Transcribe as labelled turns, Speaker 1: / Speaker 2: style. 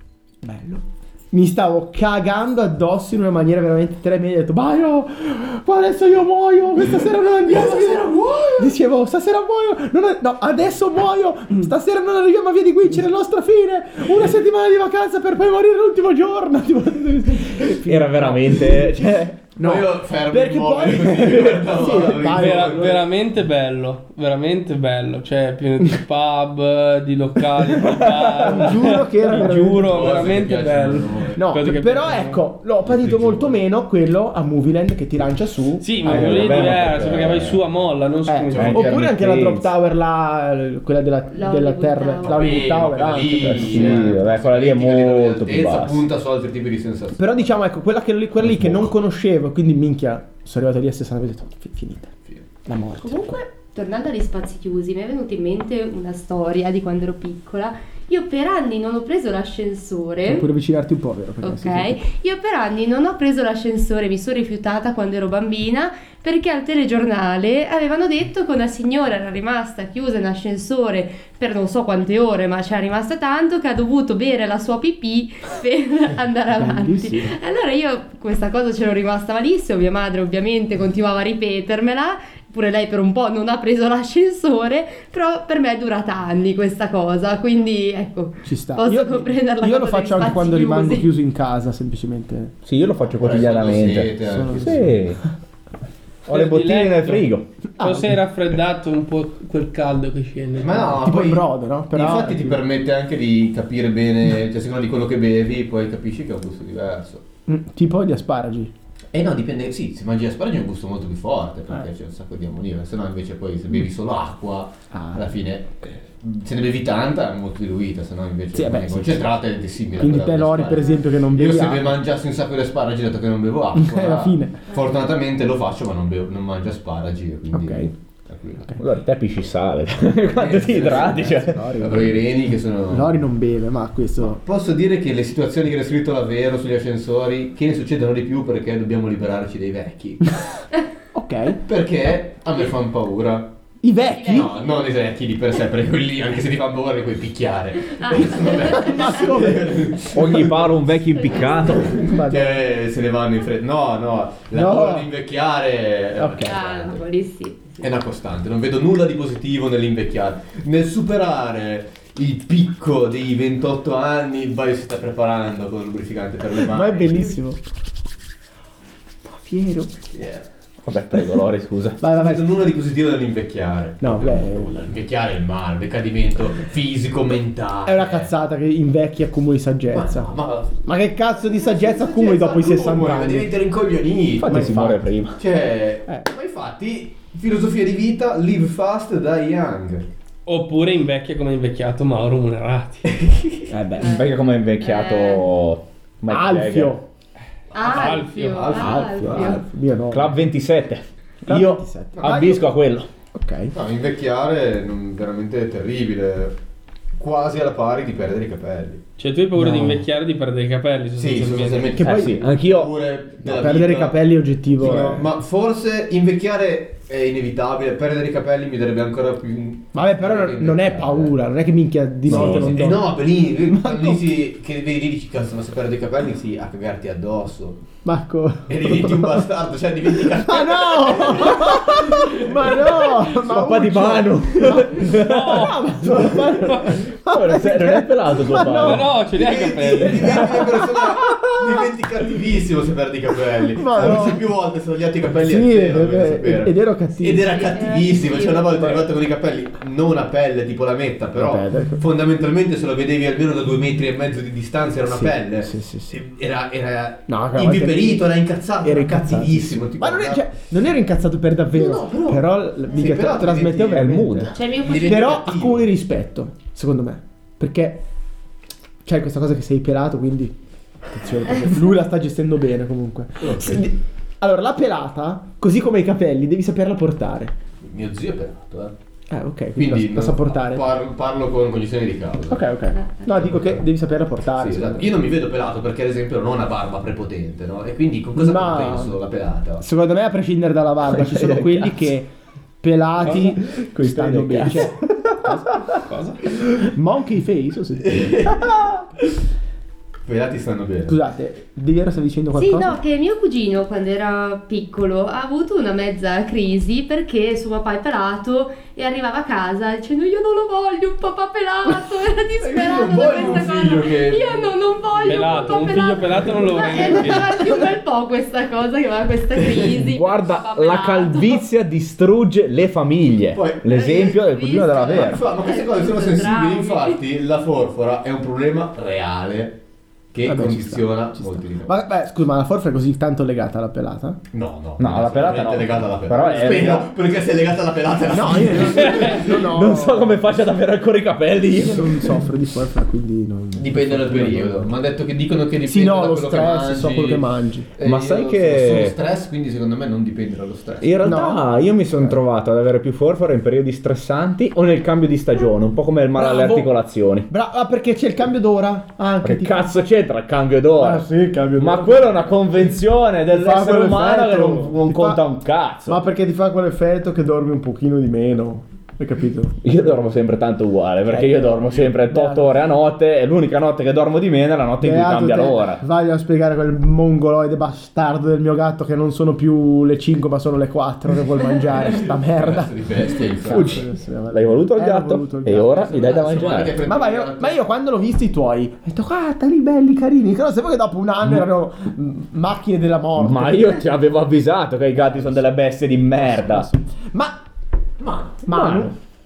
Speaker 1: Bello. Mi stavo cagando addosso in una maniera veramente tremenda. Ho detto, Baio, ma adesso io muoio. Questa sera non andiamo. Stasera muoio. Dicevo, stasera muoio. non a- no, adesso muoio.
Speaker 2: Mm.
Speaker 1: Stasera non arriviamo a via di Guinci. La nostra fine. Una settimana di vacanza per poi morire l'ultimo giorno. Tipo-
Speaker 3: era veramente
Speaker 2: Eh,
Speaker 3: cioè,
Speaker 1: No,
Speaker 4: Ma io fermo
Speaker 1: perché
Speaker 4: il
Speaker 1: poi.
Speaker 4: mobile così, guardavo,
Speaker 1: Sì,
Speaker 4: guardavo,
Speaker 1: vai,
Speaker 4: guardavo.
Speaker 2: Vera- veramente bello, veramente bello. Cioè, pieno di pub, di locali, di bar.
Speaker 1: Giuro che era
Speaker 2: Ti
Speaker 1: veramente-
Speaker 2: giuro,
Speaker 4: Cose che
Speaker 2: veramente
Speaker 4: piacciono
Speaker 2: bello.
Speaker 4: a noi.
Speaker 1: No,
Speaker 2: Cose che
Speaker 1: però
Speaker 2: piacciono.
Speaker 1: ecco, l'ho patito
Speaker 4: Tutti
Speaker 1: molto
Speaker 4: giorni.
Speaker 1: meno quello a Movieland che ti lancia su.
Speaker 2: Sì, ma
Speaker 3: Eh,
Speaker 2: quello lì è
Speaker 3: vabbè, ma
Speaker 2: diverso perché...
Speaker 3: perché-
Speaker 2: vai su a molla, non su
Speaker 1: Eh,
Speaker 2: come si
Speaker 3: cioè,
Speaker 2: chiama.
Speaker 1: oppure anche la drop tower, la, quella della,
Speaker 5: La
Speaker 1: della
Speaker 5: Hollywood
Speaker 1: terra,
Speaker 5: Tower.
Speaker 1: la Hollywood Tower.
Speaker 4: Quella
Speaker 1: anche
Speaker 4: lì,
Speaker 1: quella.
Speaker 3: sì, vabbè, quella lì è
Speaker 4: il livello di
Speaker 3: molto più
Speaker 4: altezza
Speaker 3: bassa.
Speaker 4: punta su altri tipi di sensazioni.
Speaker 1: Però diciamo, ecco, quella, che, quella lì che non conoscevo, quindi minchia, sono arrivato lì a 60 metri e ho detto, "Fi- finita, la morte.
Speaker 5: Comunque, tornando agli spazi chiusi, mi è venuta in mente una storia di quando ero piccola. Io per anni non ho preso l'ascensore.
Speaker 1: Puoi pure avvicinarti un po', vero? Perché si
Speaker 5: Ok,
Speaker 1: sente.
Speaker 5: io per anni non ho preso l'ascensore, mi sono rifiutata quando ero bambina perché al telegiornale avevano detto che una signora era rimasta chiusa in ascensore per non so quante ore, ma c'era rimasta tanto che ha dovuto bere la sua pipì per andare avanti.
Speaker 1: Bellissimo.
Speaker 5: Allora io questa cosa ce l'ho rimasta malissimo, mia madre ovviamente continuava a ripetermela, pure lei per un po' non ha preso l'ascensore, però per me è durata anni questa cosa, quindi ecco,
Speaker 1: Ci sta.
Speaker 5: Posso
Speaker 1: io
Speaker 5: comprenderla
Speaker 1: io lo
Speaker 5: cosa degli
Speaker 1: faccio anche
Speaker 5: spazi
Speaker 1: quando
Speaker 5: chiusi.
Speaker 1: rimango chiuso in casa, semplicemente.
Speaker 3: sì io lo faccio quotidianamente
Speaker 4: eh.
Speaker 1: Sono-
Speaker 3: sì ho le
Speaker 2: Di
Speaker 3: bottiglie nel
Speaker 2: letto.
Speaker 3: frigo
Speaker 2: Però sei raffreddato un po' quel caldo che scende.
Speaker 4: Ma no,
Speaker 1: Tipo
Speaker 4: poi,
Speaker 1: il brodo, no? Però-
Speaker 4: infatti ti permette anche di capire bene, cioè a seconda di quello che bevi, poi capisci che ha un gusto diverso.
Speaker 1: Mm, tipo gli asparagi.
Speaker 4: Eh no, dipende, sì, se mangi asparagi ha un gusto molto più forte
Speaker 1: Eh.
Speaker 4: perché c'è un sacco di ammonire, se no invece poi se bevi solo acqua,
Speaker 1: Mm. Ah.
Speaker 4: alla fine eh, se ne bevi tanta è molto diluita, se no invece
Speaker 1: Sì, vabbè,
Speaker 4: è
Speaker 1: sì,
Speaker 4: concentrata ed è simile. a
Speaker 1: Quindi
Speaker 4: quella
Speaker 1: te,
Speaker 4: delle
Speaker 1: Lori, per
Speaker 4: asparagi.
Speaker 1: esempio, che non
Speaker 4: Io
Speaker 1: bevi
Speaker 4: se
Speaker 1: acqua.
Speaker 4: mi mangiassi un sacco di asparagi dato che non bevo acqua,
Speaker 1: Alla fine.
Speaker 4: fortunatamente lo faccio ma non, bevo, non mangio asparagi,
Speaker 1: Ok.
Speaker 4: quindi
Speaker 1: Eh,
Speaker 4: tranquillo.
Speaker 3: allora te pisci sale quanto ti idrati cioè.
Speaker 1: Lori,
Speaker 4: Avrò i reni che sono...
Speaker 1: Lori non beve, ma questo...
Speaker 4: Posso dire che le situazioni che ha scritto la Vero sugli ascensori, che ne succedono di più perché dobbiamo liberarci dei vecchi.
Speaker 1: Ok.
Speaker 4: Perché a me fanno paura.
Speaker 1: I vecchi?
Speaker 4: Eh, No, non i vecchi di per sé, perché quelli, anche se ti fanno paura, li puoi picchiare. Vabbè.
Speaker 1: Ma come?
Speaker 3: ogni palo un vecchio impiccato
Speaker 1: Vado.
Speaker 4: Che se ne vanno in fretta. No, no, la
Speaker 1: No.
Speaker 4: paura di invecchiare eh, è-
Speaker 1: Ok.
Speaker 5: ah, no, lì sì.
Speaker 4: è una costante. Non vedo nulla di positivo nell'invecchiare. Nel superare il picco dei 28 anni, vai si sta preparando con il lubrificante per le mani.
Speaker 1: Ma è bellissimo. Fiero.
Speaker 4: Yeah.
Speaker 3: vabbè prego Lori scusa
Speaker 1: Vai, vai,
Speaker 4: Non vedo
Speaker 1: vai.
Speaker 4: nulla di positivo nell'invecchiare.
Speaker 1: No, beh.
Speaker 4: L'invecchiare è il male, il decadimento fisico, mentale.
Speaker 1: È una cazzata che invecchi accumuli saggezza.
Speaker 4: Ma, ma, Cioè,
Speaker 1: Ma che cazzo di saggezza accumuli dopo i 60
Speaker 4: Ma
Speaker 1: anni?
Speaker 4: diventi rincoglionito.
Speaker 3: infatti
Speaker 1: Ma
Speaker 3: si
Speaker 1: infatti.
Speaker 3: muore prima
Speaker 4: Cioè,
Speaker 1: Eh.
Speaker 4: ma infatti, filosofia di vita, live fast, die young.
Speaker 2: Oppure invecchia come è invecchiato, ma remunerati.
Speaker 3: eh beh invecchia come è invecchiato Mike
Speaker 1: Eh.
Speaker 3: Jagger.
Speaker 1: Alfio.
Speaker 5: Alfio,
Speaker 2: Alfio,
Speaker 5: Alfio.
Speaker 1: Mio no.
Speaker 3: Club 27
Speaker 1: Club
Speaker 3: io
Speaker 1: 27.
Speaker 3: abbisco a quello
Speaker 1: Ok.
Speaker 4: No, invecchiare è non- veramente terribile. Quasi alla pari di perdere i capelli.
Speaker 2: Cioè, tu hai paura
Speaker 1: No.
Speaker 2: di invecchiare e di perdere i capelli,
Speaker 4: Sì,
Speaker 2: sostanzialmente.
Speaker 4: sostanzialmente.
Speaker 1: Che
Speaker 3: eh
Speaker 1: poi-
Speaker 3: sì anch'io
Speaker 4: Oppure della
Speaker 1: Perdere i
Speaker 4: vita.
Speaker 1: capelli è oggettivo. eh.
Speaker 4: Sì,
Speaker 1: è-
Speaker 4: no, ma forse invecchiare è inevitabile. Perdere i capelli mi darebbe ancora più.
Speaker 1: Vabbè, però non è paura, non è che minchia di
Speaker 3: No,
Speaker 1: notte
Speaker 3: sì.
Speaker 1: non
Speaker 4: Eh
Speaker 1: dormo.
Speaker 4: no, per lì,
Speaker 1: Ma
Speaker 4: quando
Speaker 1: no.
Speaker 4: dici che vedi lì dici cazzo, ma se perdo i capelli sì, a cagarti addosso.
Speaker 1: Marco.
Speaker 4: E diventi un bastardo, cioè diventi
Speaker 1: Ma no! ma no! Ma
Speaker 3: Papà di
Speaker 1: Uccio!
Speaker 3: mano.
Speaker 1: No, ma sono
Speaker 3: Ora, se- non è pelato tuo
Speaker 1: Ma no.
Speaker 2: Ma
Speaker 3: padre.
Speaker 2: no, ce li hai i capelli.
Speaker 4: diventi una persona diventi cattivissimo se perdi i capelli.
Speaker 1: Ma
Speaker 4: Ma
Speaker 1: no.
Speaker 4: più volte sono tagliati i capelli
Speaker 1: Sì,
Speaker 4: a zero,
Speaker 1: vabbè,
Speaker 4: per sapere.
Speaker 1: ed ero cattivo.
Speaker 4: Ed era cattivissimo,
Speaker 5: Sì,
Speaker 4: cioè una volta
Speaker 1: sì.
Speaker 4: è arrivato con i capelli non a pelle tipo la metta, però
Speaker 1: Vabbè, dai.
Speaker 4: fondamentalmente se lo vedevi almeno da due metri e mezzo di distanza era una
Speaker 1: Sì,
Speaker 4: pelle.
Speaker 1: sì, sì, sì.
Speaker 4: Era, era
Speaker 1: No, cavolo,
Speaker 4: inviperito,
Speaker 1: anche-
Speaker 4: era incazzato,
Speaker 1: Era
Speaker 4: era
Speaker 1: incazzato,
Speaker 4: cattivissimo. ti
Speaker 1: Ma non, è,
Speaker 4: guardava.
Speaker 1: cioè, non ero incazzato per davvero.
Speaker 4: No, no, però-
Speaker 1: però l- mica
Speaker 4: però
Speaker 1: te- trasmettevo il
Speaker 4: diventi-
Speaker 1: mood.
Speaker 5: Cioè, il mio
Speaker 4: Diventi-
Speaker 1: Però a
Speaker 4: cattivo.
Speaker 1: cui rispetto, secondo me. Perché c'è questa cosa che sei pelato, quindi. attenzione, perché lui la sta gestendo bene comunque.
Speaker 4: Ok.
Speaker 1: Se- Allora, la pelata, così come i capelli, devi saperla portare.
Speaker 4: Mio zio è pelato, eh.
Speaker 1: Eh, ok, quindi,
Speaker 4: Quindi Ah,
Speaker 1: la, la sa
Speaker 4: non-
Speaker 1: portare.
Speaker 4: Parlo, parlo con cognizione di causa.
Speaker 1: Ok, ok. No, dico che devi saperla portare.
Speaker 4: Sì, esatto.
Speaker 1: secondo me.
Speaker 4: Io non mi vedo pelato perché, ad esempio, non ho una barba prepotente, no? E quindi con cosa
Speaker 1: Ma-
Speaker 4: compenso la pelata?
Speaker 1: Secondo me, a prescindere dalla barba, ci sono
Speaker 3: Cazzo.
Speaker 1: quelli che pelati
Speaker 3: Coi
Speaker 1: stanno
Speaker 3: peli del
Speaker 1: bene. Cioè,
Speaker 2: Cosa?
Speaker 1: monkey face, o sì.
Speaker 4: Pelati stanno bene.
Speaker 1: Scusate, Divero sta dicendo
Speaker 5: Sì,
Speaker 1: qualcosa?
Speaker 5: no, che mio cugino quando era piccolo ha avuto una mezza crisi perché suo papà è pelato e arrivava a casa dicendo io non lo voglio un papà pelato, era disperato
Speaker 4: non
Speaker 5: da
Speaker 4: voglio un
Speaker 5: questa
Speaker 4: figlio
Speaker 5: cosa.
Speaker 4: che-
Speaker 5: Io no, non voglio
Speaker 2: Pelato,
Speaker 5: un
Speaker 2: un
Speaker 5: papà
Speaker 2: figlio
Speaker 5: pelato.
Speaker 2: pelato non lo
Speaker 5: Ma
Speaker 2: vorrei
Speaker 5: è
Speaker 2: neanche io.
Speaker 5: durata anche un bel po' questa cosa che aveva questa crisi.
Speaker 3: Guarda,
Speaker 5: Papà
Speaker 3: la
Speaker 5: pelato.
Speaker 3: calvizia distrugge le famiglie.
Speaker 4: Poi-
Speaker 3: L'esempio
Speaker 1: eh,
Speaker 3: del cugino della
Speaker 5: Visto?
Speaker 3: Vera.
Speaker 4: Fa- ma queste cose sono
Speaker 5: Eh,
Speaker 4: sensibili,
Speaker 5: traumi.
Speaker 4: infatti la forfora è un problema reale che
Speaker 1: Vabbè, ci
Speaker 4: condiziona
Speaker 1: sta, ci
Speaker 4: molti di noi.
Speaker 1: sta. Ma beh, scusa, ma la forza è così tanto legata alla pelata?
Speaker 4: No, no.
Speaker 3: No, alla pelata
Speaker 4: sicuramente
Speaker 3: no.
Speaker 4: è legata alla
Speaker 3: Però
Speaker 4: pelata.
Speaker 3: è-
Speaker 4: Spero, perché se è legata alla pelata è la
Speaker 1: No,
Speaker 4: fine.
Speaker 1: io non, no, no.
Speaker 3: Non so come faccia ad avere ancora i capelli.
Speaker 1: Io non soffro di forza, quindi non...
Speaker 4: Dipende dal periodo, ma ha detto che dicono che dipende
Speaker 1: Sì, no,
Speaker 4: da
Speaker 1: lo
Speaker 4: quello che
Speaker 1: stress,
Speaker 4: mangi.
Speaker 1: so quello che mangi.
Speaker 4: Eh,
Speaker 3: Ma
Speaker 4: io
Speaker 3: sai
Speaker 4: sono-
Speaker 3: che-
Speaker 4: sono stress, quindi secondo me non dipende dallo stress.
Speaker 3: In realtà io mi sono trovato ad avere più forfora in periodi stressanti o nel cambio di stagione, un po' come il male alle
Speaker 1: Bravo.
Speaker 3: articolazioni.
Speaker 1: Bra- ah, perché c'è il cambio d'ora? Ah, Anche
Speaker 3: Che
Speaker 1: tipo-
Speaker 3: cazzo c'entra il cambio d'ora?
Speaker 1: Ah, sì, il cambio
Speaker 3: Ma
Speaker 1: d'ora.
Speaker 3: quella è una convenzione
Speaker 1: Fa
Speaker 3: dell'essere umano che
Speaker 1: quell'effetto.
Speaker 3: non, non
Speaker 1: Ti fa-
Speaker 3: conta un cazzo.
Speaker 1: Ma perché ti fa quell'effetto che dormi un pochino di meno, hai capito?
Speaker 3: Io dormo sempre tanto uguale, perché
Speaker 1: Eh,
Speaker 3: io dormo sempre
Speaker 1: Beato.
Speaker 3: 8 ore a notte e l'unica notte che dormo di meno è la notte in cui
Speaker 1: Beato
Speaker 3: cambia
Speaker 1: te.
Speaker 3: l'ora.
Speaker 1: Vai a spiegare quel mongoloide bastardo del mio gatto che non sono più le 5 ma sono le 4 che vuol mangiare, sta merda.
Speaker 4: Di bestie, infatti.
Speaker 3: Fuggi.
Speaker 1: Sì, vabbè.
Speaker 3: L'hai voluto il
Speaker 1: Eh,
Speaker 3: gatto?
Speaker 1: l'ho voluto il
Speaker 3: e
Speaker 1: gatto.
Speaker 3: ora gli dai da
Speaker 4: Insomma,
Speaker 3: mangiare.
Speaker 4: anche
Speaker 1: Ma, vai, io- ma io quando l'ho visto i tuoi, ho detto guarda lì belli carini, però sapevo che dopo un anno erano mm, macchine della morte.
Speaker 3: Ma io ti avevo avvisato che i gatti sono delle bestie di merda.
Speaker 1: Ma
Speaker 4: Ma
Speaker 1: Manu,